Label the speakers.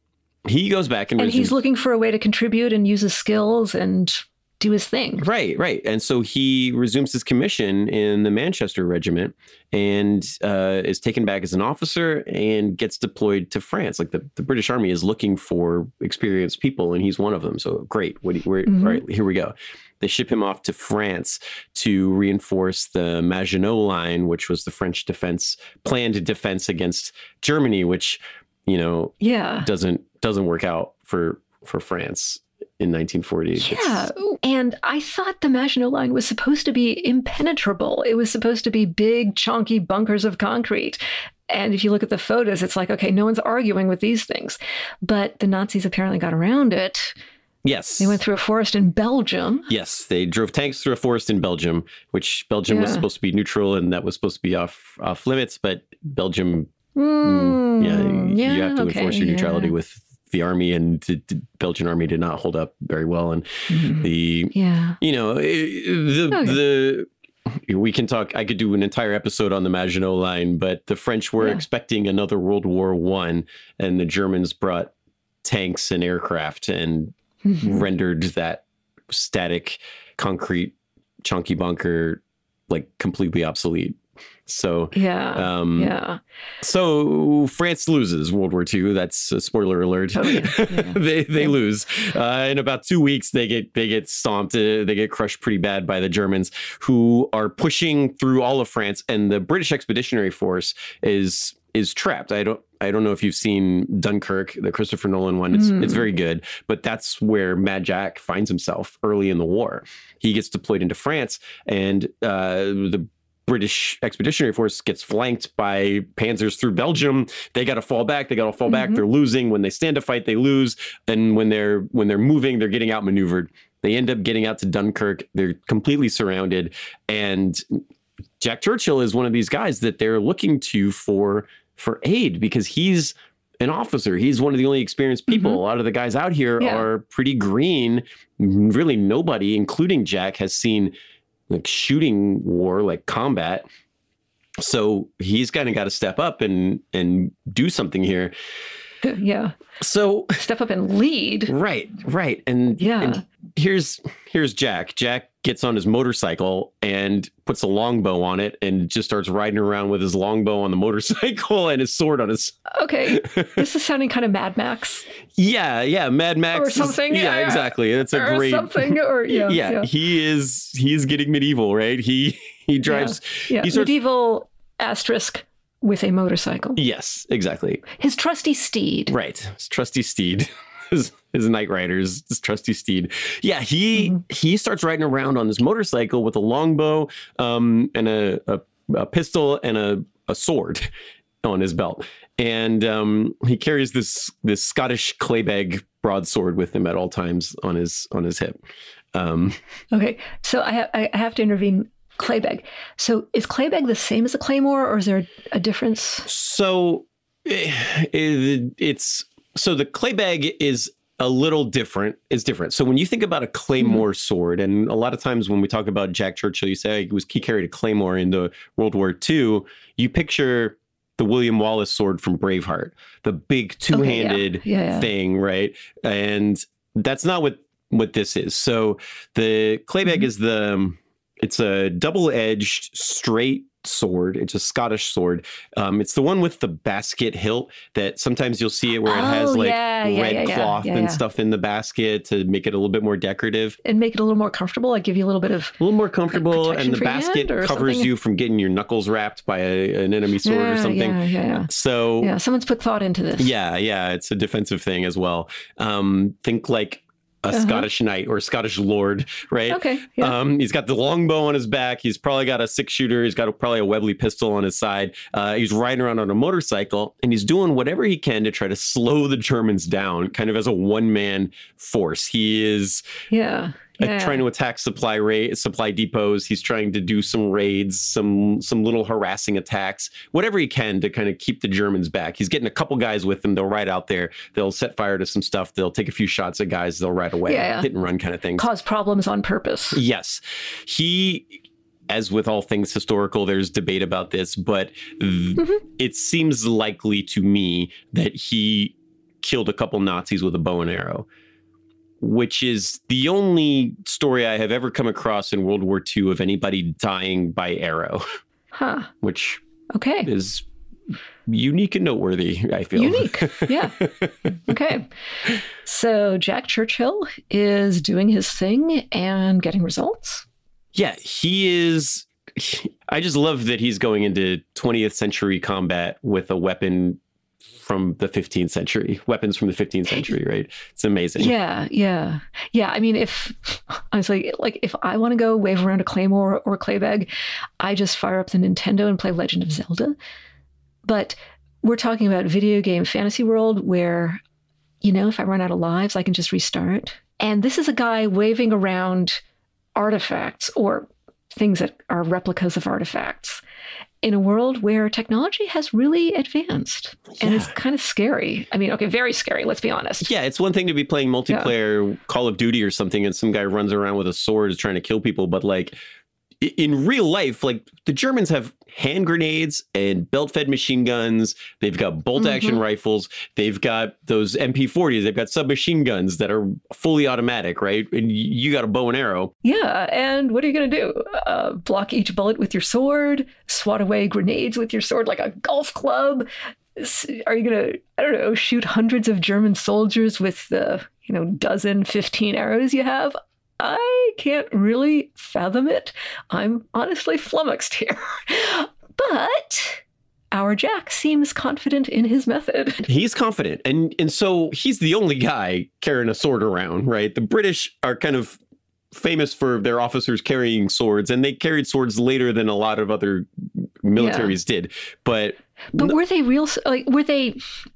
Speaker 1: he goes back and,
Speaker 2: and
Speaker 1: resumes-
Speaker 2: he's looking for a way to contribute and use his skills and do his thing.
Speaker 1: Right, right. And so he resumes his commission in the Manchester Regiment and uh, is taken back as an officer and gets deployed to France. Like the, the British Army is looking for experienced people, and he's one of them. So great. What, where, mm-hmm. Right, here we go. They ship him off to France to reinforce the Maginot Line, which was the French defense planned defense against Germany, which you know,
Speaker 2: Yeah.
Speaker 1: doesn't doesn't work out for for France in 1940. It's-
Speaker 2: Yeah. And I thought the Maginot Line was supposed to be impenetrable. It was supposed to be big, chunky bunkers of concrete. And if you look at the photos, it's like, okay, no one's arguing with these things. But the Nazis apparently got around it.
Speaker 1: Yes.
Speaker 2: They went through a forest in Belgium.
Speaker 1: Yes, they drove tanks through a forest in Belgium, which Belgium was supposed to be neutral and that was supposed to be off off limits, but Belgium
Speaker 2: Mm,
Speaker 1: yeah, you have to
Speaker 2: okay,
Speaker 1: enforce your neutrality
Speaker 2: yeah.
Speaker 1: with the army and the, the Belgian army did not hold up very well and
Speaker 2: Mhm.
Speaker 1: the
Speaker 2: Yeah.
Speaker 1: you know the
Speaker 2: Okay.
Speaker 1: the we can talk i could do an entire episode on the maginot line but the french were
Speaker 2: Yeah.
Speaker 1: expecting another world war one and the germans brought tanks and aircraft and
Speaker 2: Mhm.
Speaker 1: rendered that static concrete chunky bunker like completely obsolete so
Speaker 2: Yeah.
Speaker 1: um
Speaker 2: yeah.
Speaker 1: so France loses World War II. That's a spoiler alert.
Speaker 2: Oh, yeah, yeah.
Speaker 1: they they
Speaker 2: Yeah.
Speaker 1: lose. Uh, in about two weeks, they get they get stomped. Uh, they get crushed pretty bad by the Germans, who are pushing through all of France, and the British Expeditionary Force is is trapped. I don't I don't know if you've seen Dunkirk, the Christopher Nolan one. It's
Speaker 2: Mm.
Speaker 1: it's very good, but that's where Mad Jack finds himself early in the war. He gets deployed into France, and uh, the British Expeditionary Force gets flanked by panzers through Belgium. They got to fall back. They got to fall back.
Speaker 2: Mhm.
Speaker 1: They're losing. When they stand to fight, they lose. And when they're when they're moving, they're getting outmaneuvered. They end up getting out to Dunkirk. They're completely surrounded. And Jack Churchill is one of these guys that they're looking to for for aid because he's an officer. He's one of the only experienced people.
Speaker 2: Mhm.
Speaker 1: A lot of the guys out here
Speaker 2: Yeah.
Speaker 1: are pretty green. Really, nobody, including Jack, has seen like shooting war, like combat. So he's kind of got to step up and and do something here.
Speaker 2: yeah.
Speaker 1: So
Speaker 2: Step up and lead.
Speaker 1: right, right, and
Speaker 2: Yeah.
Speaker 1: and here's here's Jack. Jack gets on his motorcycle and puts a longbow on it and just starts riding around with his longbow on the motorcycle and his sword on his.
Speaker 2: Okay. this is sounding kind of Mad Max
Speaker 1: Yeah, yeah, Mad Max
Speaker 2: Or
Speaker 1: is-
Speaker 2: something,
Speaker 1: yeah,
Speaker 2: yeah.
Speaker 1: exactly. It's a
Speaker 2: or
Speaker 1: great
Speaker 2: something. Or yeah.
Speaker 1: yeah,
Speaker 2: Yeah.
Speaker 1: he is he's getting medieval, right? He he drives
Speaker 2: yeah.
Speaker 1: he starts-
Speaker 2: Medieval asterisk with a motorcycle.
Speaker 1: Yes, exactly.
Speaker 2: His trusty steed.
Speaker 1: Right. His trusty steed. His, his Knightriders, his trusty steed. Yeah, he
Speaker 2: Mhm.
Speaker 1: he starts riding around on this motorcycle with a longbow um, and a, a, a pistol and a, a sword on his belt. And um, he carries this this Scottish claybag broadsword with him at all times on his on his hip. Um,
Speaker 2: Okay. So I, ha- I have to intervene. Claybag. So is Claybag the same as a claymore, or is there a difference?
Speaker 1: So eh, it, it's so the clay bag is a little different. Is different. So when you think about a claymore sword, and a lot of times when we talk about Jack Churchill, you say he was he carried a claymore in the World War II. You picture the William Wallace sword from Braveheart, the big two-handed
Speaker 2: Yeah, yeah.
Speaker 1: thing, right? And that's not what what this is. So the clay bag
Speaker 2: Mhm.
Speaker 1: is the um, it's a double-edged straight sword. It's a Scottish sword. Um, it's the one with the basket hilt that sometimes you'll see it where it has
Speaker 2: Oh,
Speaker 1: like
Speaker 2: yeah, yeah,
Speaker 1: red
Speaker 2: yeah,
Speaker 1: cloth and stuff in the basket to make it a little bit more decorative,
Speaker 2: And make it a little more comfortable. Like give you a little bit of
Speaker 1: a little more comfortable, and the basket covers
Speaker 2: something?
Speaker 1: you from getting your knuckles wrapped by a, an enemy sword or something.
Speaker 2: Yeah, yeah, yeah.
Speaker 1: So
Speaker 2: Yeah, someone's put thought into this.
Speaker 1: yeah, yeah, it's a defensive thing as well. Um, think like a
Speaker 2: Uh-huh.
Speaker 1: Scottish knight or Scottish lord, right?
Speaker 2: Okay. Yeah.
Speaker 1: Um, he's got the longbow on his back. He's probably got a six shooter. He's got a, probably a Webley pistol on his side. Uh, he's riding around on a motorcycle and he's doing whatever he can to try to slow the Germans down, kind of as a one man force. He is
Speaker 2: yeah. Yeah.
Speaker 1: trying to attack supply ra- supply depots. He's trying to do some raids, some some little harassing attacks, whatever he can to kind of keep the Germans back. He's getting a couple guys with him. They'll ride out there. They'll set fire to some stuff. They'll take a few shots at guys. They'll ride away,
Speaker 2: Yeah, yeah.
Speaker 1: hit and run kind of thing.
Speaker 2: Cause problems on purpose.
Speaker 1: Yes. He, as with all things historical, there's debate about this, but th-
Speaker 2: Mhm.
Speaker 1: it seems likely to me that he killed a couple Nazis with a bow and arrow, which is the only story I have ever come across in World War II of anybody dying by arrow,
Speaker 2: Huh.
Speaker 1: which
Speaker 2: Okay.
Speaker 1: is unique and noteworthy, I feel.
Speaker 2: Unique. Yeah. Okay. So Jack Churchill is doing his thing and getting results.
Speaker 1: Yeah, he is. I just love that he's going into 20th century combat with a weapon from the 15th century, weapons from the 15th century, right? It's amazing.
Speaker 2: Yeah, yeah, yeah. I mean, if honestly, like if I want to go wave around a claymore or a claybag, I just fire up the Nintendo and play Legend of Zelda. But we're talking about video game fantasy world where, you know, if I run out of lives, I can just restart. And this is a guy waving around artifacts or things that are replicas of artifacts in a world where technology has really advanced and it's kind of scary. I mean, okay, very scary, let's be honest.
Speaker 1: Yeah, it's one thing to be playing multiplayer yeah. Call of Duty or something and some guy runs around with a sword is trying to kill people, but like in real life, like the Germans have hand grenades and belt fed machine guns. They've got bolt action mm-hmm. rifles. They've got those MP40s. They've got submachine guns that are fully automatic, right? And you got a bow and arrow.
Speaker 2: Yeah. And what are you going to do? Uh, block each bullet with your sword, swat away grenades with your sword like a golf club. Are you going to, I don't know, shoot hundreds of German soldiers with the, you know, dozen, 15 arrows you have? I can't really fathom it. I'm honestly flummoxed here. but our Jack seems confident in his method.
Speaker 1: He's confident. And and so he's the only guy carrying a sword around, right? The British are kind of famous for their officers carrying swords and they carried swords later than a lot of other militaries yeah. did. But
Speaker 2: But were they real like were they